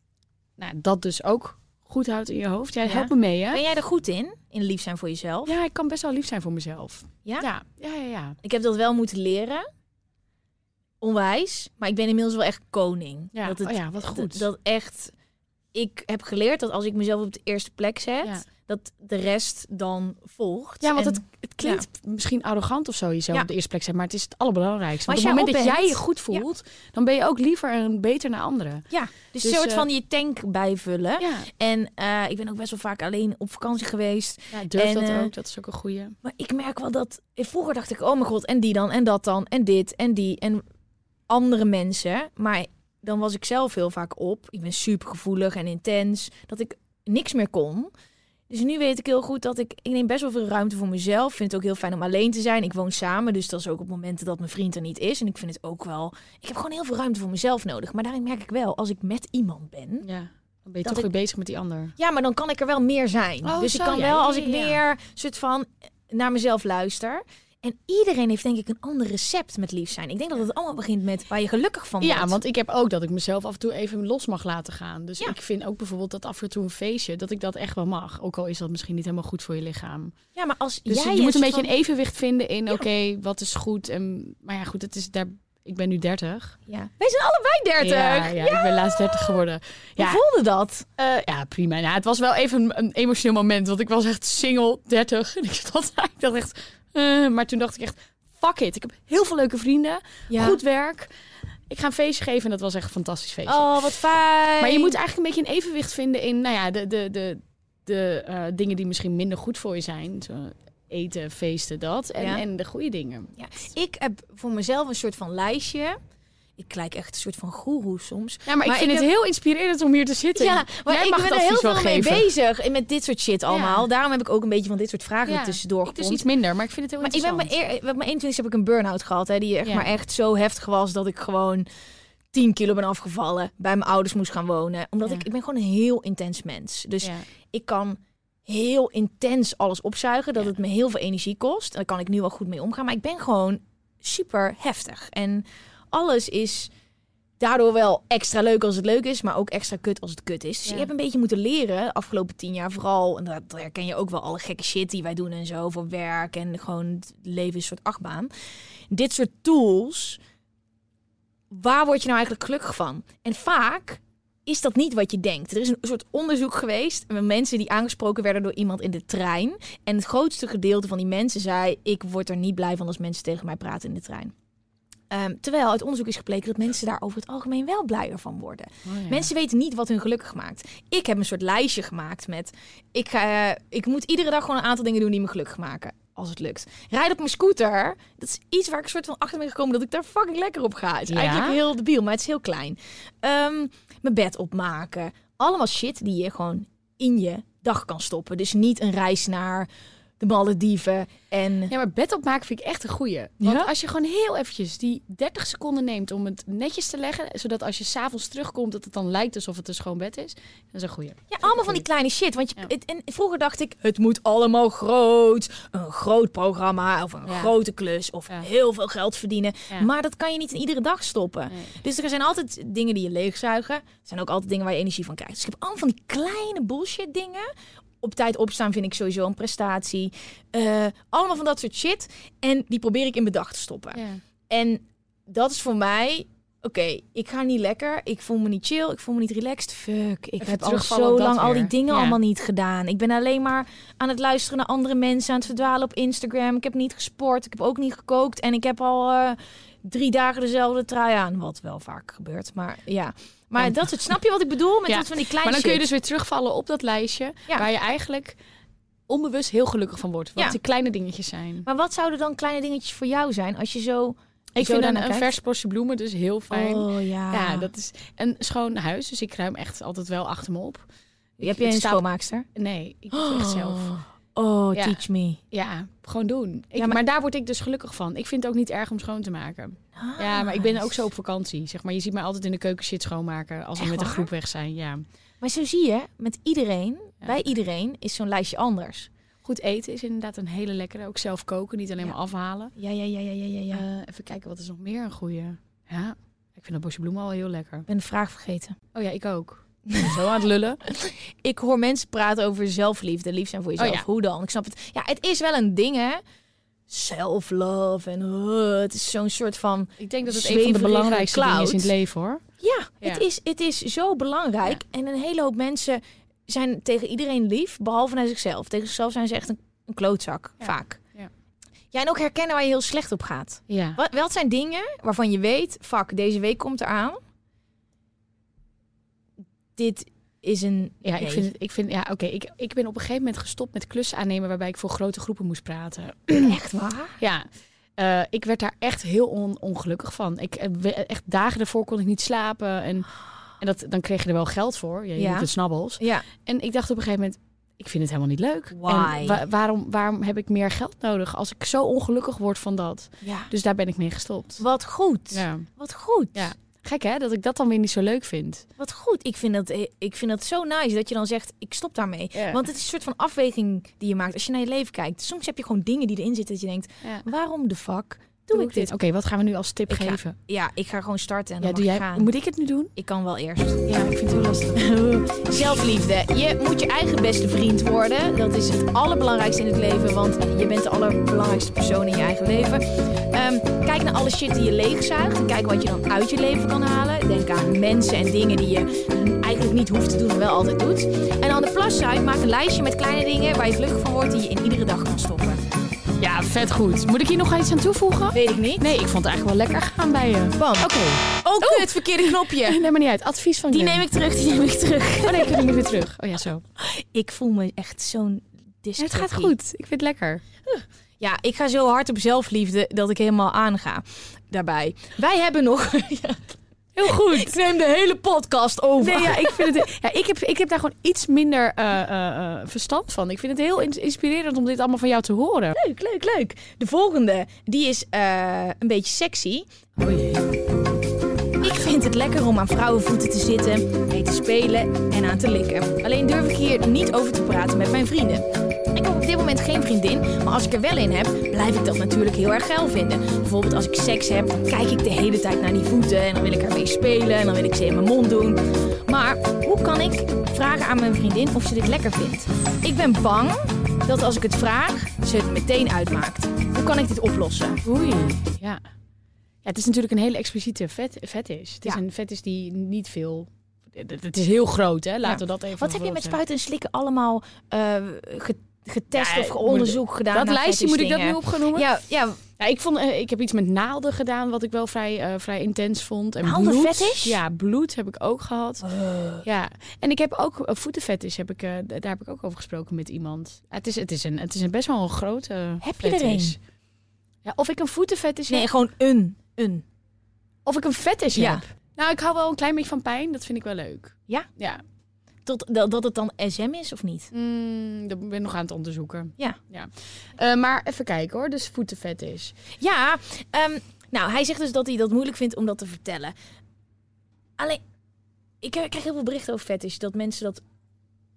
nou, dat dus ook goed houdt in je hoofd. Jij helpt me mee, hè? Ben jij er goed in? In lief zijn voor jezelf? Ja, ik kan best wel lief zijn voor mezelf. Ja? Ja, ja, ja. ja. Ik heb dat wel moeten leren. Onwijs. Maar ik ben inmiddels wel echt koning. Ja, Dat het oh ja, wat goed. Dat, dat echt. Ik heb geleerd dat als ik mezelf op de eerste plek zet, Ja. dat de rest dan volgt. Ja, want En- het, het klinkt misschien arrogant of zo, jezelf Ja. op de eerste plek zijn, maar het is het allerbelangrijkste. Maar Want op als het moment jij dat op jij je bent- goed voelt, dan ben je ook liever en beter naar anderen. Ja, dus, Dus, een soort eh, van je tank bijvullen. Ja. En eh, ik ben ook best wel vaak alleen op vakantie geweest. Ja, durf En, dat eh, ook. Dat is ook een goeie. Maar ik merk wel dat. Vroeger dacht ik, oh mijn god, en die dan, en dat dan, en dit, en die, en andere mensen. Maar dan was ik zelf heel vaak op. Ik ben super gevoelig en intens. Dat ik niks meer kon. Dus nu weet ik heel goed dat ik... Ik neem best wel veel ruimte voor mezelf. vind het ook heel fijn om alleen te zijn. Ik woon samen, dus dat is ook op momenten dat mijn vriend er niet is. En ik vind het ook wel... Ik heb gewoon heel veel ruimte voor mezelf nodig. Maar daarin merk ik wel, als ik met iemand ben... Ja, dan ben je Dat toch ik- weer bezig met die ander. Ja, maar dan kan ik er wel meer zijn. Oh, dus ik zo, kan ja, wel, ja, als ja, ik ja. meer soort van eh, naar mezelf luister. En iedereen heeft denk ik een ander recept met lief zijn. Ik denk dat het allemaal begint met waar je gelukkig van wordt. Ja, want ik heb ook dat ik mezelf af en toe even los mag laten gaan. Dus Ja. ik vind ook bijvoorbeeld dat af en toe een feestje, dat ik dat echt wel mag. Ook al is dat misschien niet helemaal goed voor je lichaam. Ja, maar als Dus jij je moet een beetje soort een evenwicht vinden in, Ja. oké, wat is goed. En, maar ja, goed, het is daar, ik ben nu 30. van- Ja. Wij zijn allebei 30. e- Ja, ja, ik ben laatst 30 geworden. Hoe Ja, voelde dat? eh, ja prima. Nou, het was wel even een, een emotioneel moment, want ik was echt single 30. En ik zat daar, ik dacht echt, eh, maar toen dacht ik echt, fuck it. Ik heb heel veel leuke vrienden, Ja. goed werk. Ik ga een feestje geven en dat was echt een fantastisch feestje. Oh, wat fijn. Maar je moet eigenlijk een beetje een evenwicht vinden in nou ja, de, de, de, de eh, dingen die misschien minder goed voor je zijn. Zo eten, feesten, dat. En, Ja. en de goede dingen. Ja, ik heb voor mezelf een soort van lijstje. Ik lijk echt een soort van goeroe soms. Ja, maar, ik vind ik het heel inspirerend om hier te zitten. Ja, maar Jij ik mag ben het er heel advies veel wel mee geven. bezig. En met dit soort shit allemaal. Daarom heb ik ook een beetje van dit soort vragen Ja. er tussendoor Ik dus gepompt. iets minder, maar ik vind het heel Maar ik ben interessant. mijn, eer- met mijn 21 heb ik een burn-out gehad. Hè, die echt Ja. maar echt zo heftig was dat ik gewoon 10 kilo ben afgevallen. Bij mijn ouders moest gaan wonen. Omdat Ja. ik, ik ben gewoon een heel intens mens. Dus Ja. ik kan heel intens alles opzuigen. Dat het me heel veel energie kost. Daar kan ik nu wel goed mee omgaan. Maar ik ben gewoon super heftig. En alles is daardoor wel extra leuk als het leuk is, maar ook extra kut als het kut is. Dus Ja. ik heb een beetje moeten leren, de afgelopen tien jaar vooral. En dat dat herken je ook wel, alle gekke shit die wij doen en zo, voor werk en gewoon het leven is een soort achtbaan. Dit soort tools, waar word je nou eigenlijk gelukkig van? En vaak is dat niet wat je denkt. Er is een soort onderzoek geweest met mensen die aangesproken werden door iemand in de trein. En het grootste gedeelte van die mensen zei, ik word er niet blij van als mensen tegen mij praten in de trein. Ehm, terwijl uit onderzoek is gebleken dat mensen daar over het algemeen wel blijer van worden. Mensen weten niet wat hun gelukkig maakt. Ik heb een soort lijstje gemaakt met... Ik, ga, eh, ik moet iedere dag gewoon een aantal dingen doen die me gelukkig maken. Als het lukt. Rijden op mijn scooter. Dat is iets waar ik een soort van achter ben gekomen dat ik daar fucking lekker op ga. Het is Ja? eigenlijk heel debiel, maar het is heel klein. Ehm, mijn bed opmaken. Allemaal shit die je gewoon in je dag kan stoppen. Dus niet een reis naar de Malediven en... Ja, maar bed opmaken vind ik echt een goeie. Want Ja? als je gewoon heel eventjes die 30 seconden neemt om het netjes te leggen... zodat als je s'avonds terugkomt dat het dan lijkt alsof het een schoon bed is... dat is een goeie. Ja, allemaal van die kleine shit. Want je, Ja. het- en vroeger dacht ik, het moet allemaal groot. Een groot programma of een Ja. grote klus of Ja. heel veel geld verdienen. Ja. Maar dat kan je niet in iedere dag stoppen. Nee. Dus er zijn altijd dingen die je leegzuigen. Er zijn ook altijd dingen waar je energie van krijgt. Dus ik heb allemaal van die kleine bullshit dingen. Op tijd opstaan vind ik sowieso een prestatie. Eh, allemaal van dat soort shit. En die probeer ik in bedacht te stoppen. Ja. En dat is voor mij. Oké, ik ga niet lekker. Ik voel me niet chill. Ik voel me niet relaxed. Fuck. Ik heb al terugvallen op zo dat lang al die weer. dingen Ja. allemaal niet gedaan. Ik ben alleen maar aan het luisteren naar andere mensen. Aan het verdwalen op Instagram. Ik heb niet gesport. Ik heb ook niet gekookt. En ik heb al eh, drie dagen dezelfde trui aan. Wat wel vaak gebeurt. Maar ja. Maar Ja. dat soort. Snap je wat ik bedoel? Met Ja. dat van die kleine Maar dan kun je shit. dus weer terugvallen op dat lijstje Ja. waar je eigenlijk onbewust heel gelukkig van wordt. Wat Ja. die kleine dingetjes zijn. Maar wat zouden dan kleine dingetjes voor jou zijn als je zo. dus- Ik zo vind daarnaar een, een kijkt? vers portie bloemen dus heel fijn. Oh ja. Ja, dat is een schoon huis. Dus ik ruim echt altijd wel achter me op. Heb je ik een sta- schoonmaakster? Nee, ik doe het echt zelf. Oh, Ja. teach me. Ja, gewoon doen. Ik, Ja, maar- maar... daar word ik dus gelukkig van. Ik vind het ook niet erg om schoon te maken. Ah, Ja, maar ik ben ook zo op vakantie. Zeg maar, je ziet mij altijd in de keuken shit schoonmaken als we Echt met een waar? groep weg zijn. Ja. Maar zo zie je, met iedereen, bij iedereen is zo'n lijstje anders. Goed eten is inderdaad een hele lekkere. Ook zelf koken, niet alleen maar afhalen. Ja, ja, ja, ja, ja, ja. ja. Eh, even kijken, wat is nog meer een goede? Ja, ik vind dat bosje bloemen al heel lekker. Ik ben de vraag vergeten. Oh ja, ik ook. Ik ben Zo aan het lullen. Ik hoor mensen praten over zelfliefde, lief zijn voor jezelf. Oh ja. Hoe dan? Ik snap het. Ja, het is wel een ding, hè? Self-love en eh, het is zo'n soort van... Ik denk dat het een van Zweverige de belangrijkste dingen is in cloud. het leven hoor. Ja, Ja. Het, is, het is zo belangrijk. En een hele hoop mensen zijn tegen iedereen lief, behalve naar zichzelf. Tegen zichzelf zijn ze echt een, een klootzak, Ja. vaak. Ja. ja, en ook herkennen waar je heel slecht op gaat. Ja. Wat, wat zijn dingen waarvan je weet, fuck, deze week komt eraan. Dit is een... Ja, ik nee. vind, het- ik vind, ja, oké. Ik, ik ben op een gegeven moment gestopt met klussen aannemen waarbij ik voor grote groepen moest praten. echt waar. Ja. Eh, ik werd daar echt heel on- ongelukkig van. Ik, eh, we- echt dagen ervoor kon ik niet slapen. En, en dat, dan kreeg je er wel geld voor. Ja, je Ja. moet het snabbels. Ja. En ik dacht op een gegeven moment, ik vind het helemaal niet leuk. Why? En wa- waarom, waarom heb ik meer geld nodig als ik zo ongelukkig word van dat? ja. Dus daar ben ik mee gestopt. Wat goed. Ja. Wat goed. Ja. Gek hè, dat ik dat dan weer niet zo leuk vind. Wat goed. Ik vind, dat, eh, ik vind dat zo nice dat je dan zegt, ik stop daarmee. Ja. Want het is een soort van afweging die je maakt als je naar je leven kijkt. Soms heb je gewoon dingen die erin zitten dat je denkt, Ja. waarom de fuck doe, ik dit? Oké, wat gaan we nu als tip Ik ga- geven? Ja, ik ga gewoon starten en Ja, dan doe mag jij, ik gaan. moet ik het nu doen? Ik kan wel eerst. Ja, ik vind het heel lastig. Zelfliefde. Je moet je eigen beste vriend worden. Dat is het allerbelangrijkste in het leven, want je bent de allerbelangrijkste persoon in je eigen leven. Ehm, kijk naar alle shit die je leegzuigt. En kijk wat je dan uit je leven kan halen. Denk aan mensen en dingen die je eigenlijk niet hoeft te doen, maar wel altijd doet. En aan de plus side, maak een lijstje met kleine dingen waar je gelukkig van wordt die je in iedere dag kan stoppen. Ja, vet goed. Moet ik hier nog iets aan toevoegen? Weet ik niet. Nee, ik vond het eigenlijk wel lekker gaan bij je. Bam. Oké, Oh, het verkeerde knopje. neem maar niet uit. Advies van Die Gwen. neem ik terug, die neem ik terug. Oh nee, ik heb hem weer terug. Oh ja, zo. Ik voel me echt zo'n Ja, het gaat disc-jockey. goed. Ik vind het lekker. Ja, ik ga zo hard op zelfliefde dat ik helemaal aanga daarbij. Wij hebben nog... Heel goed. Ik neem de hele podcast over. Nee, ja, ik, vind het, ja, ik, heb, ik heb daar gewoon iets minder eh, eh, eh, verstand van. Ik vind het heel ins- inspirerend om dit allemaal van jou te horen. Leuk, leuk, leuk. De volgende, die is eh, een beetje sexy. Ik vind het lekker om aan vrouwenvoeten te zitten, mee te spelen en aan te likken. Alleen durf ik hier niet over te praten met mijn vrienden. Ik heb op dit moment geen vriendin, maar als ik er wel in heb, blijf ik dat natuurlijk heel erg geil vinden. Bijvoorbeeld als ik seks heb, dan kijk ik de hele tijd naar die voeten en dan wil ik ermee spelen en dan wil ik ze in mijn mond doen. Maar hoe kan ik vragen aan mijn vriendin of ze dit lekker vindt? Ik ben bang dat als ik het vraag, ze het meteen uitmaakt. Hoe kan ik dit oplossen? Oei. Ja. ja het is natuurlijk een hele expliciete vet, fetish. Het is Ja. een fetish die niet veel... Het het is heel groot, hè? Laten we dat even Wat heb je voorop met zeggen. spuiten en slikken allemaal eh, ge- getest Ja, of moet- onderzoek gedaan? Dat naar lijstje moet ik dat nu fetishdingen? op gaan noemen? Ja, ja, Ja, ik, vond, eh, ik heb iets met naalden gedaan, wat ik wel vrij, eh, vrij intens vond. En Naalden bloed. fetish? Eh. Ja, bloed heb ik ook gehad. Ja, en ik heb ook eh, voetenfetish, heb ik, eh, d- daar heb ik ook over gesproken met iemand. Ja, het, is, het, is een, het is een best wel een grote Heb je er fetish. Ja, of ik een voetenfetish nee, heb, gewoon een. Een. of ik een fetish Ja. heb. Nou, ik hou wel een klein beetje van pijn, dat vind ik wel leuk. Ja? Ja, Tot, dat, dat het dan SM is of niet? Mm, dat ben ik nog aan het onderzoeken. Ja. ja. Eh, maar even kijken hoor, dus voetenfetish. Ja, ehm, nou, hij zegt dus dat hij dat moeilijk vindt om dat te vertellen. Alleen, ik eh, krijg heel veel berichten over fetish, dat mensen dat